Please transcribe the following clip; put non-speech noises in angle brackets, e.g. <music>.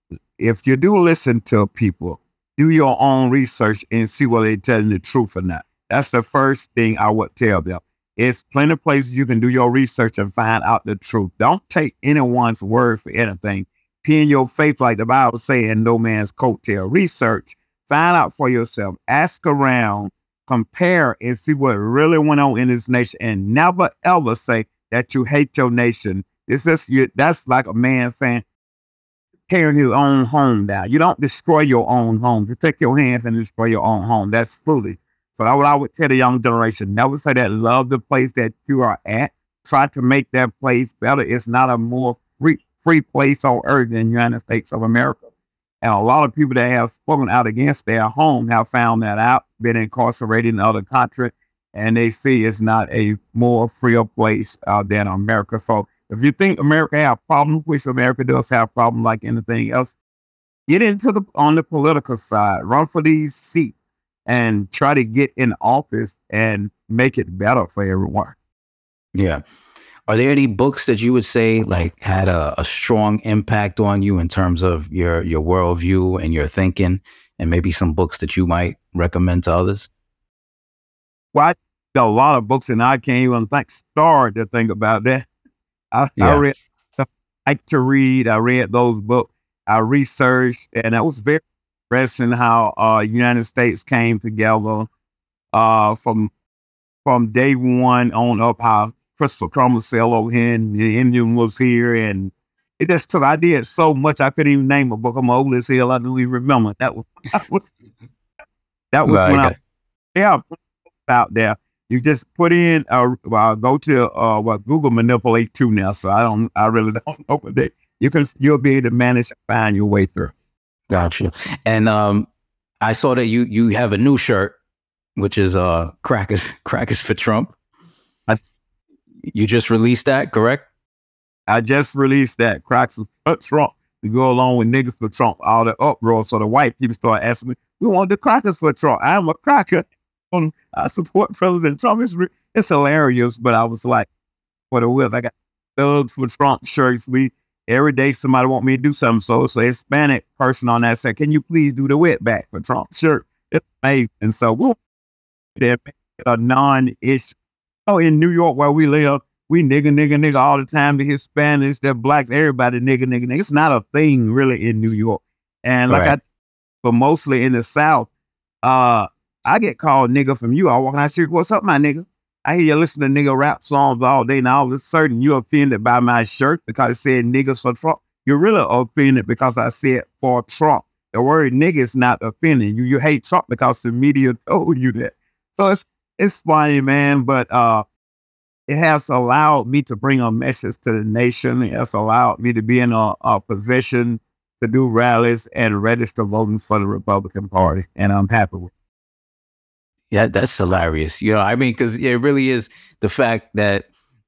if you do listen to people, do your own research and see whether they're telling the truth or not. That's the first thing I would tell them. It's plenty of places you can do your research and find out the truth. Don't take anyone's word for anything. Pin your faith, like the Bible saying, no man's coattail. Research, find out for yourself, ask around, compare, and see what really went on in this nation. And never ever say that you hate your nation. It's just you. That's like a man saying, tearing his own home down. You don't destroy your own home. You take your hands and destroy your own home. That's foolish. So that's what I would tell the young generation. Never say that love the place that you are at. Try to make that place better. It's not a more free free place on earth than the United States of America. And a lot of people that have spoken out against their home have found that out, been incarcerated in other countries, and they see it's not a more freer place uh, than America. So if you think America have problems, which America does have problems like anything else, get into the on the political side, run for these seats, and try to get in office and make it better for everyone. Yeah. Are there any books that you would say like had a, a strong impact on you in terms of your your worldview and your thinking, and maybe some books that you might recommend to others? Well, I got a lot of books, and I can't even think start to think about that. I, Yeah. I read, I like to read. I read those books. I researched, and I was very interesting how uh, United States came together uh, from from day one on up. How Crystal Columbus sailed over here, and the Indian was here, and it just took. I did so much I couldn't even name a book. I'm old as hell. I don't even remember. That was <laughs> that was, that was Right, when I yeah out there. You just put in uh well, go to uh what Google manipulate too now. So I don't I really <laughs> don't know but they you can you'll be able to manage to find your way through. Gotcha. And um, I saw that you you have a new shirt, which is uh crackers <laughs> crackers for Trump. I- you just released that, correct? I just released that crackers for Trump to go along with niggas for Trump, all the uproar. So the white people start asking me, we want the crackers for Trump. I'm a cracker. Um, I support President Trump. It's, it's hilarious, but I was like, what it was. I got thugs for Trump shirts. We every day somebody want me to do something. So it's a Hispanic person on that said, can you please do the whip wetback for Trump Sure, It's amazing. And so we'll that a non-issue. Oh, in New York where we live, we nigga, nigga, nigga all the time. The Hispanics, the blacks, everybody nigga, nigga, nigga. It's not a thing really in New York. And like Right. I, but mostly in the South, uh, I get called nigga from you. I walk down the street, what's up, my nigga? I hear you listen to nigga rap songs all day. Now all of a sudden you're offended by my shirt because it said niggas for Trump. You're really offended because I said for Trump. The word nigga is not offending you. You hate Trump because the media told you that. So it's it's funny, man, but uh it has allowed me to bring a message to the nation. It has allowed me to be in a, a position to do rallies and register voting for the Republican Party. And I'm happy with Yeah, that's hilarious. You know, I mean, because it really is the fact that